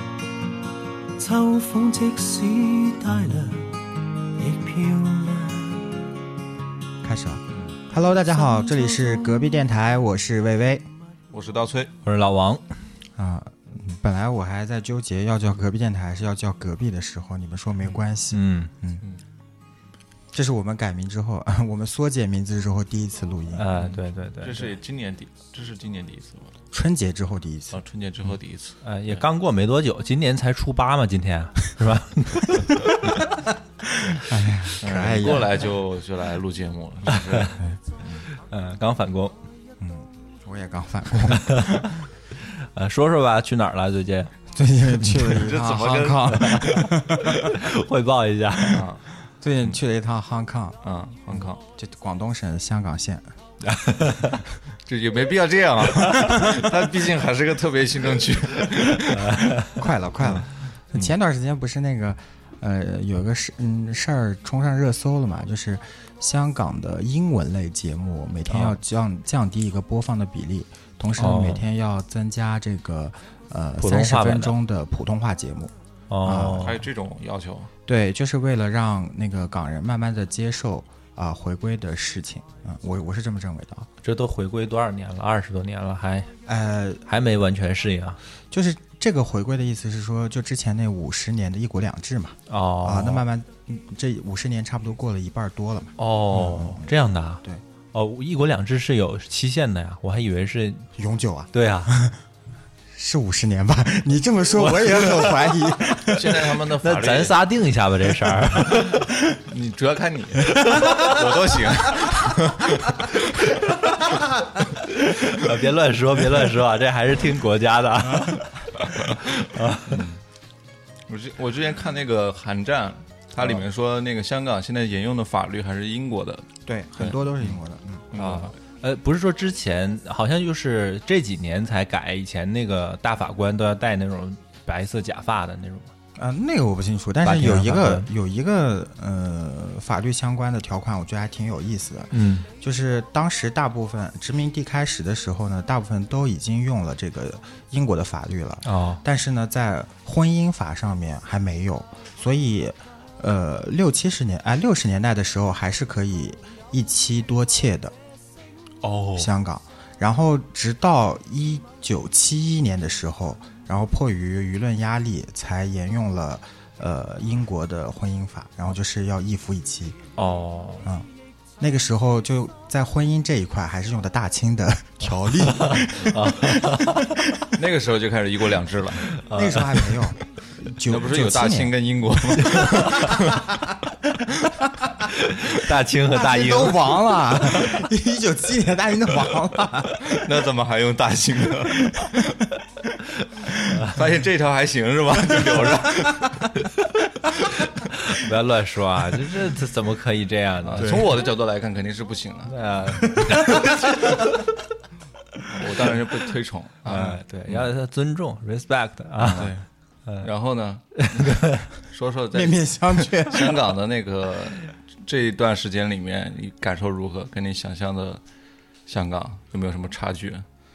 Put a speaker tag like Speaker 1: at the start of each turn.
Speaker 1: 秋風即使帶涼，亦漂亮。
Speaker 2: 开始了。Hello，大家
Speaker 3: 嗯
Speaker 2: 好，这里是隔壁电台，我是薇薇
Speaker 3: 我是大崔，
Speaker 4: 我是老王，
Speaker 2: 啊。本来我还在纠结要叫隔壁电台还是要叫隔壁的时候，你们说没关系，
Speaker 4: 嗯，
Speaker 2: 这是我们改名之后， 我们缩减名字之后第一次录音，
Speaker 3: 嗯
Speaker 4: 呃，对对对，
Speaker 3: 这是今年第，这是今年第一次吧？
Speaker 2: 春节之后第一次
Speaker 3: 啊，。春节之后第一次。
Speaker 4: 呃也刚过没多久，今年才初八嘛，今天是吧？
Speaker 2: 可爱
Speaker 3: 嗯过
Speaker 2: 呀！
Speaker 3: 来就就来录节目了， 是不是？
Speaker 4: 嗯，刚返工，
Speaker 2: 我也刚返工，
Speaker 4: 呃，说说吧，去哪儿了？最近
Speaker 2: 最近去了一
Speaker 3: 这
Speaker 2: 趟
Speaker 3: 怎么
Speaker 2: Hong
Speaker 3: 跟
Speaker 2: Kong，
Speaker 4: 汇报一下，
Speaker 2: 最近去了一趟 Hong Kong，
Speaker 3: 啊，黄康，
Speaker 2: 这广东省香港县。
Speaker 3: 这也没必要这样啊。 他毕竟还是个特别行政区。
Speaker 2: 快了，快 了。
Speaker 4: 嗯
Speaker 2: 前段时间不是那个，呃，有个事，嗯，事儿冲上热搜了嘛，就是香港的英文类节目每天要
Speaker 4: 哦
Speaker 2: 降、降低一个播放的比例，同时呢
Speaker 4: 哦
Speaker 2: 每天要增加这个呃
Speaker 4: 普
Speaker 2: 三
Speaker 4: 通
Speaker 2: 十
Speaker 4: 话版的
Speaker 2: 分钟的普通话节目。
Speaker 4: 哦
Speaker 3: 啊还有，这种要求，
Speaker 2: 对，就是为了让那个港人慢慢的接受啊、回归的事情。嗯，我我是这么认为的啊。
Speaker 4: 这都回归多少年了？二十多年了，还
Speaker 2: 呃，
Speaker 4: 还没完全适应啊？
Speaker 2: 就是这个回归的意思是说，就之前那五十年的一国两制嘛。
Speaker 4: 哦，
Speaker 2: 啊，那慢慢，嗯这五十年差不多过了一半儿多了嘛。
Speaker 4: 哦，
Speaker 3: 嗯
Speaker 4: 这样的啊，
Speaker 2: 对，
Speaker 4: 哦，一国两制是有期限的呀，我还以 为是，
Speaker 2: 永久啊，
Speaker 4: 对啊，
Speaker 2: 是五十年吧？ 你这么说，我也很怀疑。
Speaker 3: 现在他们的法
Speaker 4: 那
Speaker 3: 律，
Speaker 4: 咱仨定一下吧，这事 儿，
Speaker 3: 你主要看你， 我都行。
Speaker 4: 呃别乱说，别乱说啊，这还是听国家的啊。
Speaker 3: 我之我之前看那个韩战，它里面说那个香港现在沿用的法律还是英国的
Speaker 2: 对， 很多都是英国的。嗯，
Speaker 3: 啊，
Speaker 4: 呃，不是说之前好像就是这几年才改，以前那个大法官都要戴那种白色假发的那种。
Speaker 2: 啊、那个我不清楚，但
Speaker 4: 法
Speaker 2: 是
Speaker 4: 庭
Speaker 2: 有
Speaker 4: 上
Speaker 2: 一
Speaker 4: 法
Speaker 2: 个
Speaker 4: 官
Speaker 2: 有一个呃法律相关的条款，我觉得还挺有意思的。
Speaker 4: 嗯，
Speaker 2: 就是当时大部分殖民地开始的时候呢，大部分都已经用了这个英国的法律了。
Speaker 4: 哦，
Speaker 2: 但是呢，在婚姻法上面还没有，所以，呃，六七十年哎六十年代的时候还是可以一妻多妾的
Speaker 4: 哦
Speaker 2: 香港，然后直到一九七一年的时候，然后迫于舆论压力才沿用了呃英国的婚姻法，然后就是要一夫一妻，
Speaker 4: 哦，
Speaker 2: 啊那个时候就在婚姻这一块还是用的大清的条例，
Speaker 3: 那个时候就开始一国两制了。
Speaker 2: 那个时候还没有。九
Speaker 3: 那不是 有大
Speaker 2: 97
Speaker 3: 清
Speaker 2: 年
Speaker 3: 跟英国吗？
Speaker 4: 大清和大
Speaker 2: 大
Speaker 4: 英
Speaker 2: 英都亡了， 一九七年大英都亡了。
Speaker 3: 那怎么还用大兴呢？ 发现这条还行是 吧？就留着。
Speaker 4: 不要乱说啊！这这这怎么可以这样呢？
Speaker 3: 啊从我的角度来看，肯定是不 行的。
Speaker 4: 呃
Speaker 3: 我当然是不推 崇啊。
Speaker 2: 嗯
Speaker 4: 呃，对，要尊重 respect 啊。
Speaker 3: 对，然后呢， 说说在
Speaker 2: 面面相觑。
Speaker 3: 香港的那个这一段时间里面，你感受如何？跟你想象的香港有没有什么差距？